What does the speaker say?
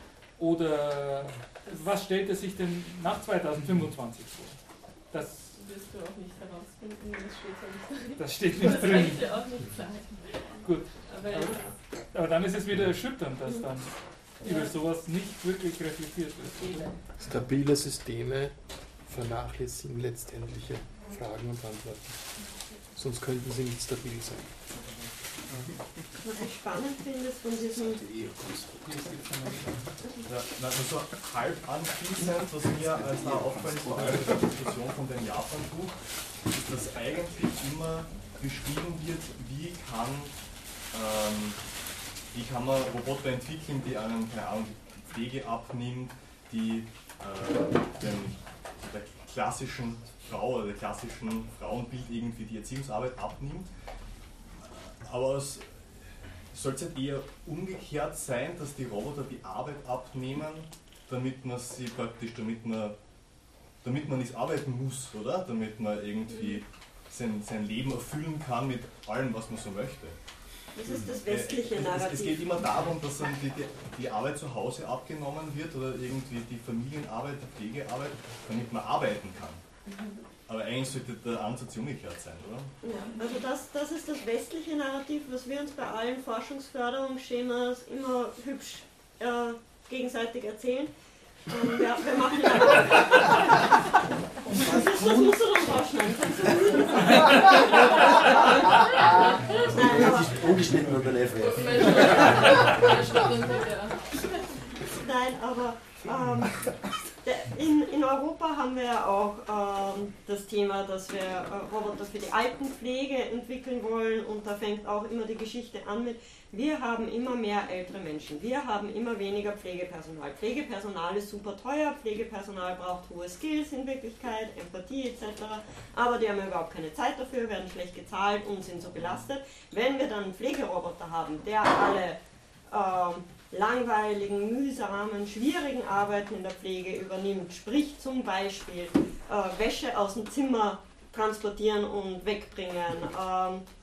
Oder was stellt er sich denn nach 2025 vor? Das, wirst du auch nicht herausfinden, das steht ja nicht drin. das steht nicht Das drin. kann ich dir auch nicht sagen. Gut. Aber Aber, es- aber dann ist es wieder erschütternd, dass dann über sowas nicht wirklich reflektiert wird. Stabile Systeme vernachlässigen letztendliche Fragen und Antworten. Sonst könnten sie nicht stabil sein. Was ich spannend finde, ist von diesem Ja, na, so halb anschließend, was mir als da auffällt, vor allem in der Diskussion von dem Japan-Buch, ist, dass eigentlich immer beschrieben wird, wie kann, ähm, wie kann man Roboter entwickeln, die einen, keine Ahnung, die Pflege abnimmt, die äh, dem, der klassischen Frau oder der klassischen Frauenbild irgendwie die Erziehungsarbeit abnimmt. Aber es sollte es eher umgekehrt sein, dass die Roboter die Arbeit abnehmen, damit man sie praktisch, damit man, damit man nicht arbeiten muss, oder? Damit man irgendwie sein, sein Leben erfüllen kann mit allem, was man so möchte. Das ist das westliche Äh, es, es, Narrativ. geht immer darum, dass dann die, die Arbeit zu Hause abgenommen wird oder irgendwie die Familienarbeit, die Pflegearbeit, damit man arbeiten kann. Aber eigentlich sollte der Ansatz umgekehrt sein, oder? Ja, also das, das ist das westliche Narrativ, was wir uns bei allen Forschungsförderungsschemas immer hübsch äh, gegenseitig erzählen. Ähm, ja, wir machen ja das, ist, das musst du dann rausschneiden. Nein, aber, Nicht ungeschnitten und dann FF. nein, aber ähm, in, in Europa haben wir ja auch auch ähm, das Thema, dass wir äh, Roboter für die Altenpflege entwickeln wollen und da fängt auch immer die Geschichte an mit, wir haben immer mehr ältere Menschen, wir haben immer weniger Pflegepersonal. Pflegepersonal ist super teuer, Pflegepersonal braucht hohe Skills in Wirklichkeit, Empathie etc. Aber die haben überhaupt keine Zeit dafür, werden schlecht gezahlt und sind so belastet. Wenn wir dann einen Pflegeroboter haben, der alle ähm, langweiligen, mühsamen, schwierigen Arbeiten in der Pflege übernimmt, sprich zum Beispiel äh, Wäsche aus dem Zimmer transportieren und wegbringen, ähm,